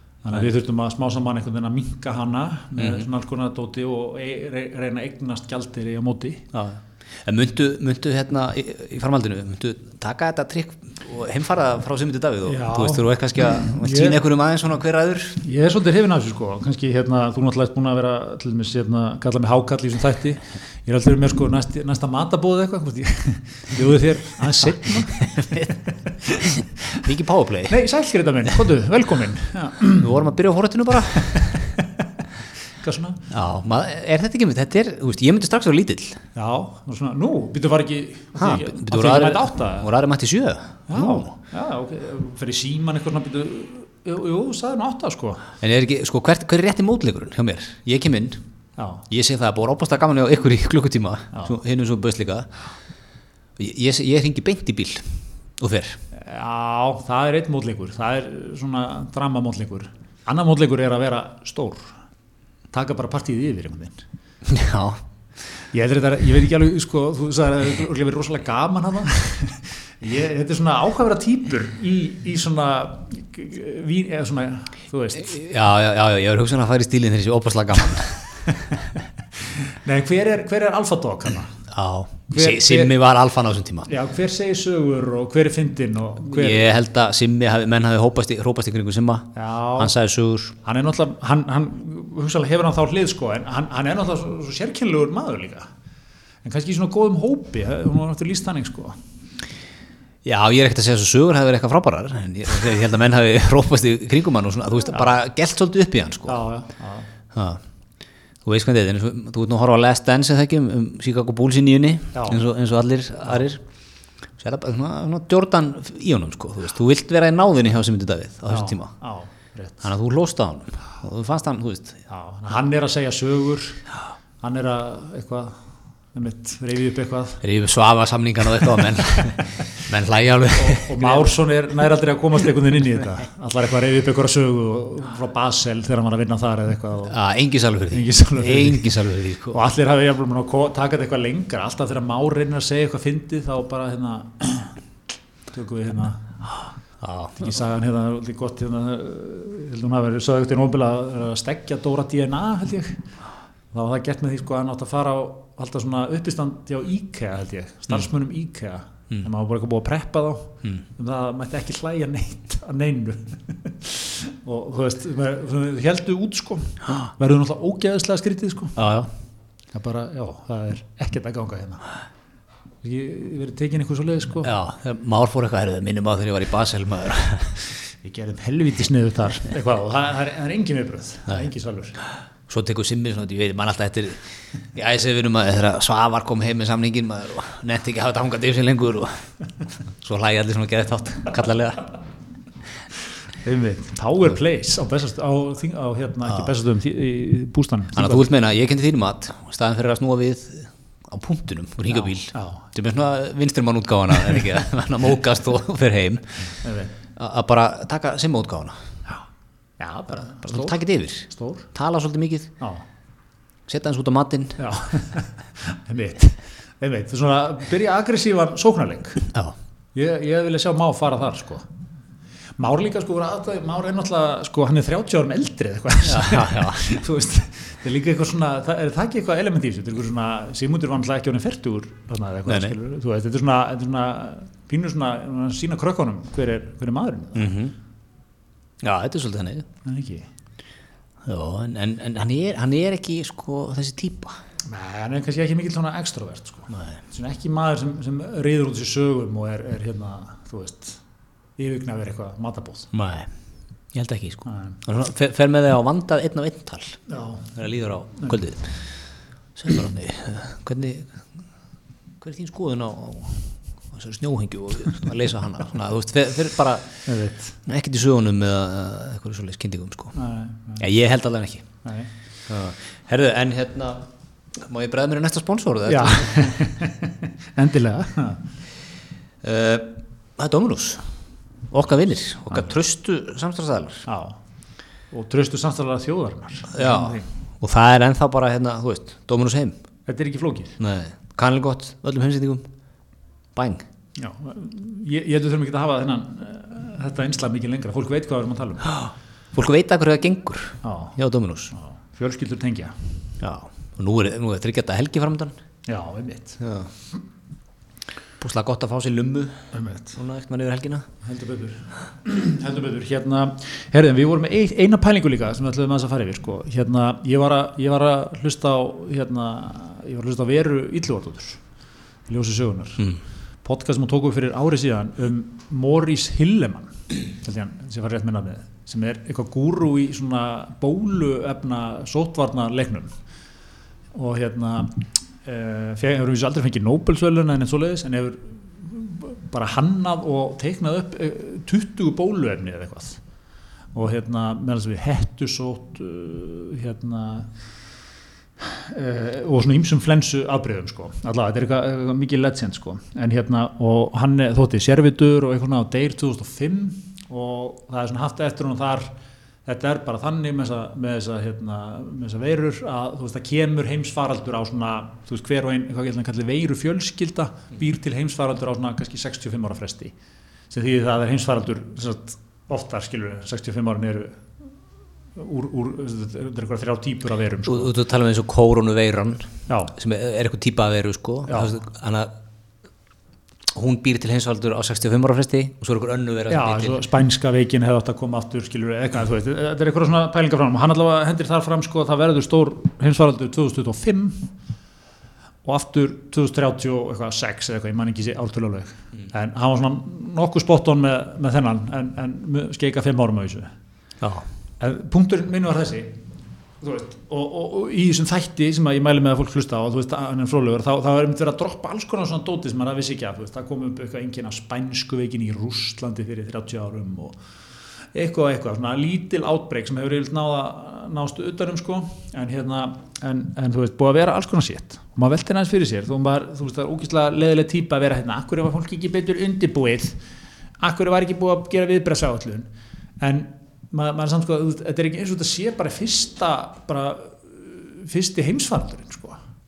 Þannig að við þurftum að smá saman einhvern veginn að minka hana með Mhm. svona alls konar dóti og e re reyna að eignast gjaldeyri á móti. Já, en myndu, myndu hérna í, í farmaldinu, myndu taka þetta trikk og heimfara frá Simundi Davíð og Já. þú veist, þú er kannski að sína einhverjum aðeins svona hver aður Ég er svolítið hrifin af þessu sko, kannski hérna, þú náttúrulega ert búin að vera til dæmis hérna, kalla mig hákall í þessum þætti, ég er alltaf með sko næst, næsta matabóð eitthvað, hvort ég bjóði þér aðeins setna. Mikið powerplay. Nei, sælgrita minn, hóttu, velkomin. Já, Við vorum að byrja á forrættinu bara hvað svona? Já, mað, er þetta ekki mynd, þetta er, þú veist, ég myndi strax vera lítill Já, svona, nú, býttu var ekki, Ha, að því að mæta átta. voru aðri mætti sjö Já, já, ok, fyrir síman eitthvað svona, býttu, jú, jú, sagði nú átta sko. En er ekki, sko, hver, hver er rétti mótleikurinn hjá mér? Ég kem inn, Já, ég sé það að búið óbúst að gaman á ykkur í klukkutíma hinn er svo böst líka ég, ég, ég ringi beint í bíl og fer já, það er einn mótleikur, það er svona drama mótleikur. Annar mótleikur er að vera stór, taka bara partíð yfir einhvern veginn. Já, Ég, þetta, ég veit ekki alveg, sko, þú sagði að það er rosalega gaman hana. Ég, þetta er svona áhæfara týpur í, í svona, vín, eða svona, þú veist. já, já, já, ég er hugsan að fara í stílinn þessi óbústlega gaman Nei, hver er, er alfa dog hana? Já, Hver- Si- Simmi var alfan á þessum tíma Já, hver segir sögur og hver er fyndin hver... Ég held að Simmi, hafi, menn hafi hópast í, í kringum Simma Já, Hann sagði sögur hann er náttúrulega, hann, hann hefur hann þá hlið, sko, en hann, hann er náttúrulega svo, svo sérkynlegur maður líka. En kannski í svona góðum hópi, hún var náttúrulega líst þannig, sko. Já, ég er ekkert að segja svo sögur hafi verið eitthvað frábærar en ég, ég held að menn hafi hópast í kringum hann og svona, þú veist, bara gælt svolítið upp í hann sko. Já, já, já. Þú veist hvað þetta er, þú ert nú að horfa á Last Dance eða ekki um, um Chicago Bulls í nýjunni Já. eins eins og allir aðrir. Er það bara svona, Jordan í honum sko, þú veist, þú vilt vera í náðinni hjá Simundi Davíð á þessum tíma. Já, rétt. þannig að þú hlóst á hann og þú fannst hann, þú veist. Já, hann er að segja sögur, hann er að eitthvað, reyfið upp eitthvað. rífi svafa samningan og eitthvað menn, menn hlæja alveg Og Mársson er nær aldrei að komast einhvern veginn inn í þetta. Allar eitthvað reyfið upp eitthvað sögu og frá Basel þegar hann var að vinna þar eða eitthvað. Og, salur fyrir því og allir hafi jafnvel að taka þetta eitthvað lengra. Alltaf þegar Már reynir að segja eitthvað fyndið þá bara hérna, tökum við hérna, Já, ekki sagan hérna, líka gott hérna, ég held hún hafi verið sögðugt í nóbila að stekja Dóra DNA held ég. Þá var það gert með því sko að hann átt að fara á alltaf svona uppistandi á IKEA held ég, starfsmönnum IKEA. Mm. Það maður bara eitthvað búið að preppa þá. Mm. um það að mætti ekki hlæja neitt að neinu. Og þú veist, maður- heldu út sko. Verður náttúrulega ógeðislega skrítið sko. Já, já. það bara, já, það er ekkert að ganga hérna. Ég, verið tekin eitthvað svo leið sko. Já Már fór eitthvað herrið, minnum á þegar ég var í Basel maður. Við gerðum helviti sniðu þar. Eitthvað, það, það, er, er engin viðbröð engin svalur svo tekur Simmi svona, ég veit, mann alltaf eftir í æsifinum að þegar Svavar kom heim með samningin maður og netti ekki að hafa þetta hangað yfir sig lengur og svo hlægi allir svona geðið þátt kallarlega. Power Place á, bestast, á, á hérna, ekki bestastöðum í, bústanum þannig að þú vilt meina, ég kendi þínum mat staðan fyrir að snúa við á punktunum úr hingabíl, sem er svona vinstrimann útgáfana en ekki að mókast og fer heim. Að að bara taka Simma útgáfana já, bara, bara stór, þetta yfir, stór. tala svolítið mikið. Já, setja hans út á matinn. Einmitt, einmitt, svona byrja aggressívan sóknarleik. Ég, ég vilja sjá Má fara þar sko. Már líka sko, voru aðstæði- Már er náttúrulega sko, hann er 30 árum eldri eða eitthvað. Já, já, þú veist, það er líka eitthvað svona, það, er það ekki eitthvað element í þessu, þetta er eitthvað svona, Sigmundur var náttúrulega ekki nei. skilur, þú veist, þetta er svona, þetta er svona, pínur svona, svona sína krökkunum, hver er, hver er maðurinn, mm Já, þetta er svolítið það er ekki. Já, en, en, en hann, er, hann er ekki sko þessi típa Nei, hann er kannski ekki mikil svona extrovert, sko. Nei. Svona ekki maður sem, sem reyður út þessi sögum og er, er hérna, þú veist, yfirgna verið eitthvað matabóð. Nei, ég held ekki sko. Hann svona fer, fer með þig á vandað einn á einn tal Já, þegar líður á kvöldið bara mig, hvernig hver er þín skoðun á, á snjóhengju og að leysa hana. Svona, þú veist, fer bara ekkert í sögunum eða eitthvað svoleiðis kynningum sko. Já, ég held alveg ekki. Herðu, en hérna má ég bregða mér í næsta sponsor Já, endilega. Uh, það er Dominus okkar vinnir, okkar tröstu samstæðsæðalar Já, og tröstu samstæðlega þjóðarinnar. Já, og það er ennþá bara hérna, þú veist, Dominus heim. Þetta er ekki flókið. Nei, kannlega gott, öllum heimsendingum Bang Já, ég, ég heldur þurfum ekki að hafa þennan, uh, þetta einslega mikið lengra. Fólk veit hvað við erum að tala um. Fólk veit að hverju það gengur Já, hjá Dominus já. fjölskyldur tengja. Já, og nú er, nú er þryggjata helgi framöndan Já, einmitt. Já Búslega gott að fá sér lummu einmitt. Núna ekkert mann yfir helgina Heldur betur. Heldur betur. Hérna, herðin, við vorum með ein, eina pælingu líka sem við ætluðum aðeins að fara yfir, sko. Hérna, ég var að, ég var að hlusta á, hérna, ég var að hlusta á veru Ílluvardóttur, ljósi sögunar. mm. Podcast sem hún tók upp fyrir ári síðan um Morris Hilleman nafnið sem er eitthvað gúru í svona bóluefna sótvarna leiknum og hérna uh, hefur við aldrei fengið Nobelsvölun en svoleiðis en hefur bara hannað og teiknað upp eh, 20 bóluefni eða eitthvað. Og hérna meðan þess að við hettusótt uh, hérna uh, og svona ýmsum flensu afbreyðum sko, allavega, þetta er eitthvað, eitthvað mikið legend sko, en hérna og hann er þótti servitur og eitthvað svona á Deyr 2005 og það er svona haft eftir hún þar. Þetta er bara þannig með þessa, hérna, með þessa veirur að þú veist það kemur heimsfaraldur á svona þú veist hver og einn, eitthvað getur kallið veiru fjölskylda býr til heimsfaraldur á svona kannski 65 ára fresti. Sem því það er heimsfaraldur sagt, oftar skilur 65 árin eru úr, úr þetta er eitthvað þrjá típur af verum sko. þú tala um eins og kórónuveiran já, sem er, eitthvað típa að veru sko. Þannig að hún býr til heimsvaldur á 65 ára fresti og svo er eitthvað önnu vera já spænska veikin hefði átt að koma aftur skilur eitthvað, þú veist, þetta er eitthvað svona pælinga fram hann allavega hendir þar fram sko að það verður stór heimsfaraldur 2025 og aftur 2030 og eitthvað 6 eða eitthvað, ég man ekki sé ártöluleg Mm. en hann var svona nokkuð spotton með, með þennan en, en skeika 5 árum á þessu Já, punkturinn minn var þessi. Veist, og, og, og í þessum þætti sem ég mæli með að fólk hlusta á veist, fróðlegur, þá, þá er einmitt verið að droppa alls konar svona dóti sem maður vissi ekki veist, það kom upp eitthvað enginn af spænsku veikin í Rússlandi fyrir 30 árum og eitthvað eitthvað, svona lítil átbreyk sem hefur yfirleitt náða nástu utanum sko, en hérna en, en þú veist, búið að vera alls konar sétt og maður velti næst fyrir sér, þú, maður, þú veist, það er ógíslega leðileg típa að vera hérna, akkur var fólk ekki betur undirbúið, akkur var ekki búið að gera viðbreyðsáallun en maður, maður er samt sko, veist, þetta er ekki eins og þetta sé bara fyrsta bara uh, fyrsti heimsfaldurinn sko.